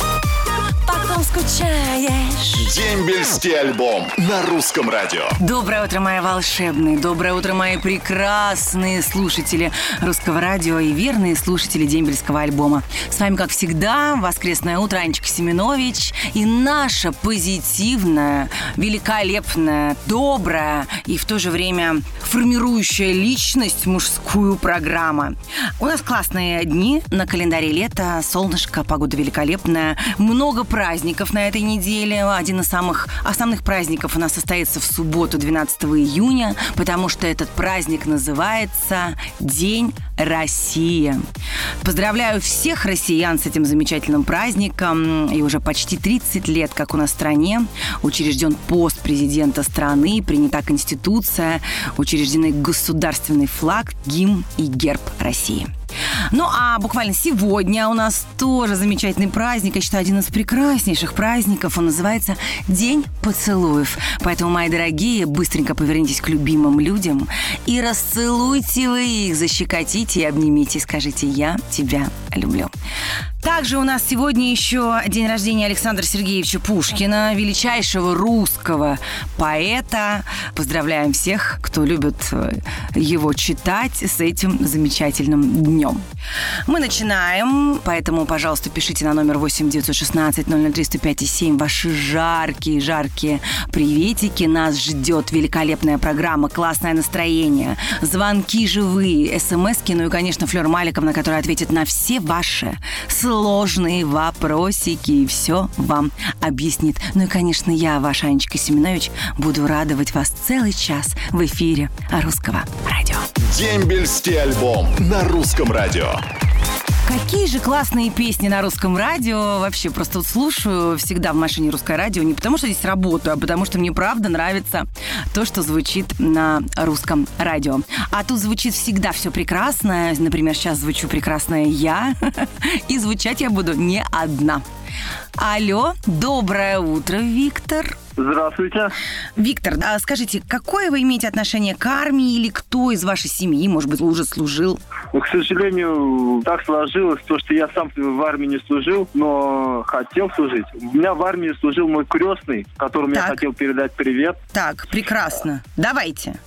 по ком скучаешь. Дембельский альбом на русском радио. Доброе утро, мои волшебные, доброе утро, мои прекрасные слушатели русского радио и верные слушатели дембельского альбома. С вами, как всегда, воскресное утро, Анечка Семенович и наша позитивная, великолепная, добрая и в то же время формирующая личность мужскую программа. У нас классные дни, на календаре лето, солнышко, погода великолепная, много праздников на этой неделе. Один из самых основных праздников у нас состоится в субботу, 12 июня, потому что этот праздник называется День России. Поздравляю всех россиян с этим замечательным праздником. И уже почти 30 лет, как у нас в стране, учрежден пост президента страны, принята Конституция, учреждены государственный флаг, гимн и герб России. Ну а буквально сегодня у нас тоже замечательный праздник. Я считаю, один из прекраснейших праздников. Он называется День поцелуев. Поэтому, мои дорогие, быстренько повернитесь к любимым людям и расцелуйте вы их, защекотите и обнимите. Скажите «Я тебя люблю». Также у нас сегодня еще день рождения Александра Сергеевича Пушкина, величайшего русского поэта. Поздравляем всех, кто любит э, его читать с этим замечательным днем. Мы начинаем, поэтому, пожалуйста, пишите на номер 8 916 003 105 7 ваши жаркие, жаркие приветики. Нас ждет великолепная программа, классное настроение, звонки живые, смски, ну и, конечно, Флер Маликовна, которая ответит на все ваши сложные вопросики и все вам объяснит. Ну и, конечно, я, ваша Анечка Семенович, буду радовать вас целый час в эфире русского радио. Дембельский альбом на русском радио. Какие же классные песни на русском радио. Вообще, просто вот слушаю всегда в машине русское радио не потому, что здесь работаю, а потому что мне правда нравится то, что звучит на русском радио. А тут звучит всегда все прекрасно. Например, сейчас звучу прекрасная я. И звучать я буду не одна. Алло, доброе утро, Виктор. Здравствуйте. Виктор, а скажите, какое вы имеете отношение к армии или кто из вашей семьи, может быть, уже служил? Ну, к сожалению, так сложилось, то, что я сам в армии не служил, но хотел служить. У меня в армии служил мой крестный, которому Так. я хотел передать привет. Так, прекрасно. Давайте.